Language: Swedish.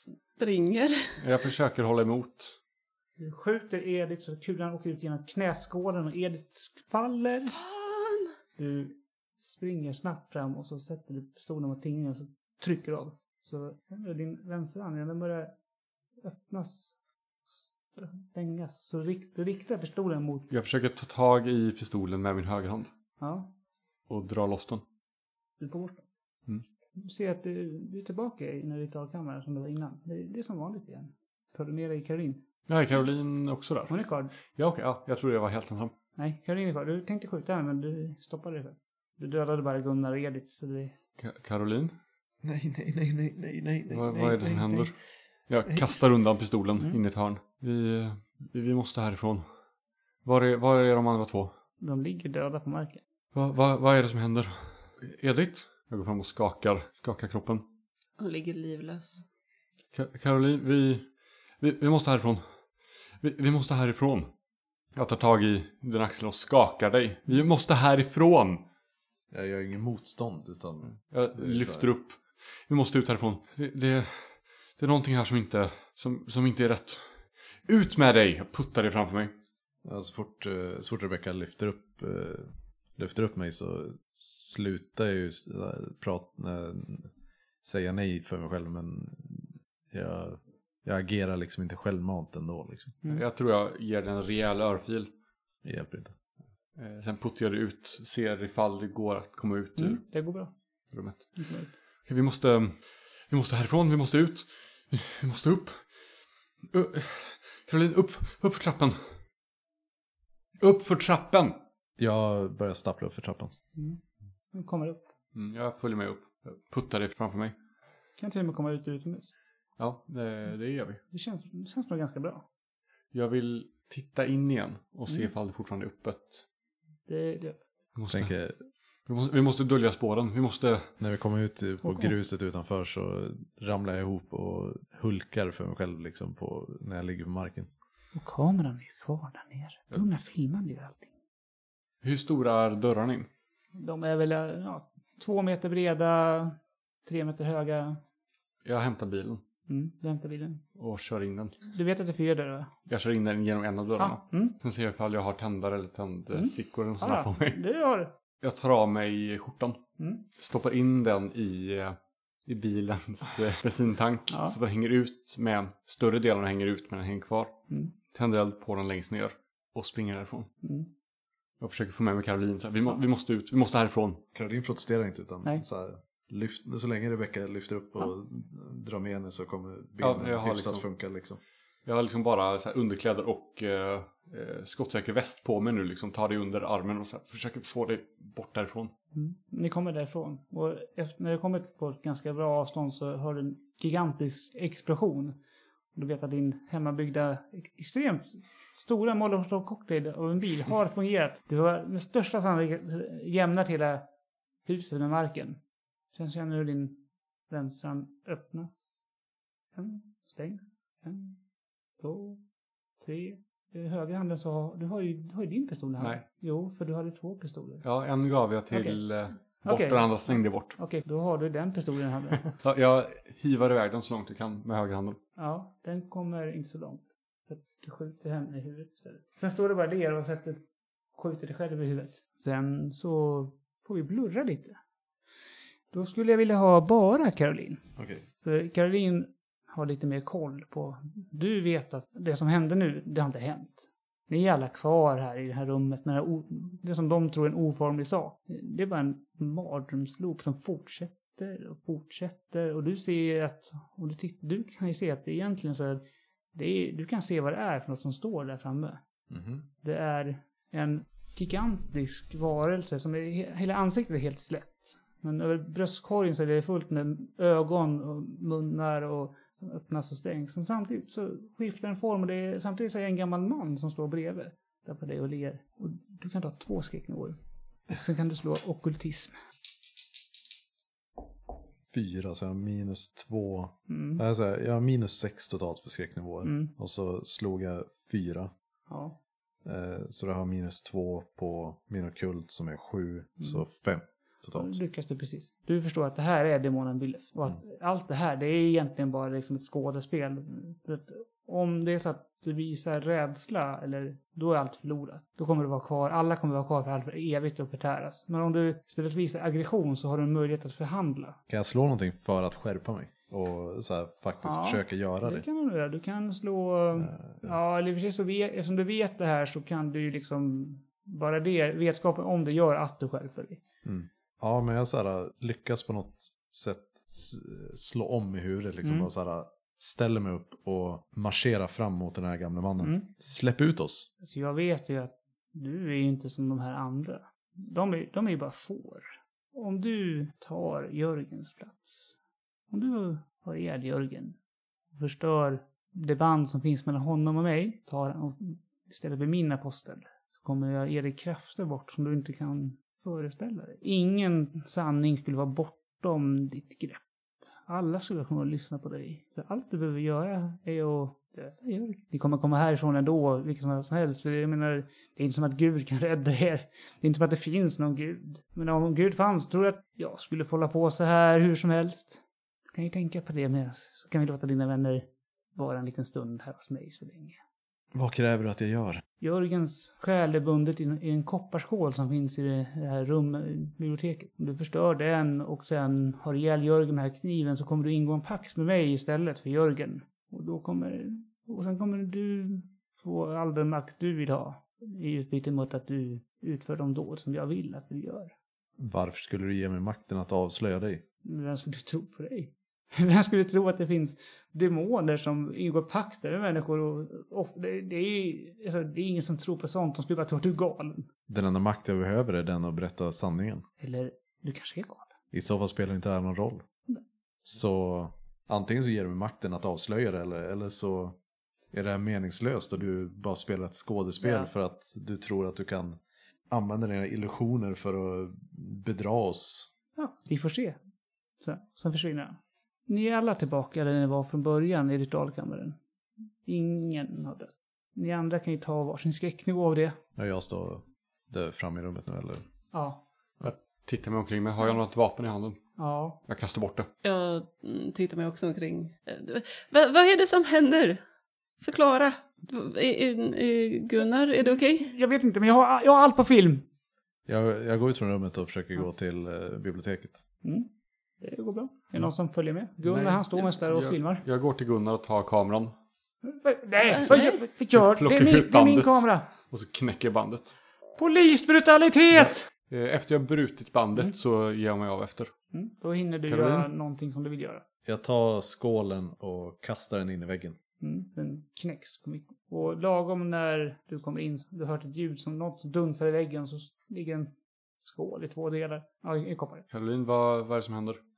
springer. Jag försöker hålla emot. Du skjuter Edith så kulan åker ut genom knäskålen och Edith sk- faller. Fan! Du springer snabbt fram och så sätter du pistolen mot tinningen och så trycker du av. Så känner du din vänsterhand, ja, den börjar öppnas, stängas. Så rikt, du riktar pistolen mot... Jag försöker ta tag i pistolen med min högerhand Ja, och dra loss den. du får bort den. Mm. Du ser att du, du är tillbaka i när du tar kameran som du var innan. Det, det är som vanligt igen. Tar du med dig Caroline? Ja, är Caroline också där? Hon är kvar. Ja, okej. ja, jag tror jag var helt ensam. Nej, Caroline är kvar. Du tänkte skjuta henne men du stoppade dig själv. Du dödade bara Gunnar och Edith så det... Ka- Caroline? Nej, nej, nej, nej, nej, nej, nej. vad, nej, vad är det nej, som händer? nej. Jag kastar undan pistolen Mm. in i ett hörn. Vi, eh, vi vi måste härifrån. Var är, var är de andra två? De ligger döda på marken. Va, va, vad är det som händer? Edith? Jag går fram och skakar, skakar kroppen. Hon ligger livlös. Ka- Caroline, vi, vi, vi måste härifrån. Vi, vi måste härifrån. Jag tar tag i din axel och skakar dig. Vi måste härifrån! Jag gör ingen motstånd utan Jag Det är lyfter så här. upp. Vi måste ut härifrån. Det, det, det är någonting här som inte, som, som inte är rätt. Ut med dig! Jag puttar dig framför mig. ja, så, fort, eh, så fort Rebecca lyfter upp, eh, lyfter upp mig så slutar jag ju s- eh, prata, eh, säga nej för mig själv men jag, jag agerar liksom inte självmant ändå. Liksom. Mm. Jag tror jag ger dig en rejäl örfil. Det hjälper inte. Eh, Sen puttar jag dig ut, ser ifall det går att komma ut ur Mm, Det går bra. rummet. Det går bra. Okej, vi måste, Vi måste härifrån, vi måste ut. Vi- Vi måste upp. Ö- Caroline, upp, upp för trappen. Upp för trappen! Jag börjar stappla upp för trappan. Hon kommer upp. Mm, jag följer med upp. Jag Puttar dig framför mig. Kan till och med komma ut utomhus. Ja, det, det gör vi. Det känns, det känns nog ganska bra. Jag vill titta in igen och se Mm. ifall det fortfarande är öppet. Det, det, Vi måste, Tänker, vi måste, vi måste dölja spåren. Vi måste... när vi kommer ut på Åh, åh. gruset utanför så ramlar jag ihop och hulkar för mig själv liksom på, när jag ligger på marken. och kameran är ju kvar där nere. Gunnar filmade ju allting. Hur stora är dörrarna in? De är väl ja, två meter breda, tre meter höga. Jag hämtar bilen Mm, du hämtar bilen. och kör in den. Du vet att det är fyra dörrar? va? Jag kör in den genom en av dörrarna. Ah, mm. Sen ser jag ifall jag har tändare eller tändstickor eller något sånt där ah, på mig. det har du. Jag tar av mig skjortan. Mm. Stoppar in den i, eh, i bilens eh, bensintank. Ja. Så den hänger ut med, större delen hänger ut men den hänger kvar. Mm. Tänder eld på den längst ner och springer därifrån. Mm. Jag försöker få med mig Caroline. Så här, vi, må, vi måste ut, vi måste härifrån. Caroline protesterar inte utan Nej. så, här, lyft, så länge Rebecka lyfter upp och drar med henne så kommer benen Ja, jag har hyfsat liksom- funka liksom. Jag har liksom bara så här underkläder och eh, eh, skottsäker väst på mig nu. Liksom tar det under armen och så här, försöker få det bort därifrån. Mm. Ni kommer därifrån. Och efter, när du kommit på ett ganska bra avstånd så hör du en gigantisk explosion. Du vet att din hemmabyggda, extremt stora molotovcocktail av en bil har fungerat. Du har med största sannolikhet jämnat hela huset med marken. Sen känner du din vänstra öppnas. En, stängs. En, två, tre. I högra handen så har du har ju, du har ju din pistol i handen. Nej. Jo, för du hade två pistoler. Ja, en gav jag till eh, bort Okej. den andra slängde jag bort. Okej, då har du den pistolen i handen. Ja, jag hivar iväg den så långt jag kan med högerhanden. Ja, den kommer inte så långt. För att du skjuter henne i huvudet istället. Sen står du bara där och sätter, skjuter dig själv i huvudet. Sen så får vi blurra lite. Då skulle jag vilja ha bara Caroline. Okej. För Caroline har lite mer koll på... Du vet att det som hände nu, det har inte hänt. Ni är alla kvar här i det här rummet med det, här o, det som de tror är en oformlig sak. Det är bara en mardrömsloop som fortsätter och fortsätter. Och du ser att... Och du, titt, du kan ju se att det egentligen så är, det är... Du kan se vad det är för något som står där framme. Mhm. Det är en gigantisk varelse som är, he- hela ansiktet är helt slätt. Men över bröstkorgen så är det fullt med ögon och munnar och som öppnas och stängs. Men samtidigt så skiftar den form och det är, samtidigt så är det en gammal man som står bredvid. Där på dig och ler. Och du kan ta två skräcknivåer. Och sen kan du slå okkultism. Fyra, så jag har minus två. Mm. Nej, så här, jag har minus sex totalt för skräcknivåer. Mm. Och så slog jag fyra. Ja. Eh, så det har minus två på min ockult som är sju. Mm. Så fem Då totalt. Mm, lyckas du precis. Du förstår att det här är demonen Billef. Och att allt det här, det är egentligen bara liksom ett skådespel. För att om det är så att du visar rädsla, eller, då är allt förlorat. Då kommer du vara kvar, alla kommer vara kvar för allt för evigt och förtäras. Men om du istället visar aggression så har du en möjlighet att förhandla. Kan jag slå någonting för att skärpa mig? Och så här, faktiskt Ja, försöka göra Det det? kan du göra. Du kan slå... Ja, eller i och för sig så vet, eftersom du vet det här så kan du ju liksom... Bara det, vetskapen om det gör att du skärper dig. Ja, men jag så här, lyckas på något sätt s- slå om i huvudet. Liksom, Mm. och så här, ställer mig upp och marscherar fram mot den här gamla mannen. Mm. Släpp ut oss! Så jag vet ju att du är ju inte som de här andra. De är, de är ju bara får. Om du tar Jörgens plats. Om du har ihjäl Jörgen. Och förstör det band som finns mellan honom och mig. Tar och istället för min apostel. Så kommer jag ge dig krafter bort som du inte kan föreställa dig. Ingen sanning skulle vara bortom ditt grepp. Alla skulle komma och lyssna på dig. För allt du behöver göra är att döda Jörg. Ni kommer komma härifrån ändå, vilket som helst. För jag menar, det är inte som att Gud kan rädda er. Det är inte som att det finns någon Gud. Men om Gud fanns, tror du att jag skulle få hålla på så här hur som helst? Du kan ju tänka på det med oss. Så kan vi låta dina vänner vara en liten stund här hos mig så länge. Vad kräver du att jag gör? Jörgens själ är bundet i en, i en kopparskål som finns i det här rumbiblioteket. Om du förstör den och sen har ihjäl Jörgen med den här kniven så kommer du ingå en pakt med mig istället för Jörgen. Och då kommer... Och sen kommer du få all den makt du vill ha i utbyte mot att du utför de dåd som jag vill att du gör. Varför skulle du ge mig makten att avslöja dig? Vem skulle tro på dig? Vem skulle tro att det finns demoner som ingår pakter med människor? Och, och det, det, är, alltså, det är ingen som tror på sånt. De skulle bara tro att du är galen. Den enda makt jag behöver är den att berätta sanningen. Eller du kanske är galen. I så fall spelar inte det här någon roll. Så antingen så ger du mig makten att avslöja det eller, eller så är det här meningslöst och du bara spelar ett skådespel Ja. för att du tror att du kan använda dina illusioner för att bedra oss. Ja, vi får se. Så, sen försvinner han. Ni är alla tillbaka där ni var från början i ritualkammaren. Ingen har dött. Ni andra kan ju ta varsin skräcknivå av det. Ja, jag står där framme i rummet nu eller? Ja. Jag tittar mig omkring mig. Har jag något vapen i handen? Ja. Jag kastar bort det. Jag mm, tittar mig också omkring. Eh, va- Vad är det som händer? Förklara. Eh, eh, eh, Gunnar, är det okej? Jag vet inte, men jag har, jag har allt på film. Jag, jag går ut från rummet och försöker gå till eh, biblioteket. Mm. Det går bra. Är det någon som följer med? Gunnar Nej. han står mest där och jag, filmar. Jag går till Gunnar och tar kameran. Nej, vad gör, vad gör? Det Plocka är min, ut det är min bandet. kamera. Och så knäcker jag bandet. Polisbrutalitet! Eh, Efter jag brutit bandet så ger jag mig av efter. Mm. Då hinner du Caroline? göra någonting som du vill göra. Jag tar skålen och kastar den in i väggen. Mm, den knäcks på mitten. Och lagom när du kommer in, du har hört ett ljud som något som dunsar i väggen, så ligger en skål i två delar. Ja, i i koppar. Caroline, vad, vad är det som händer?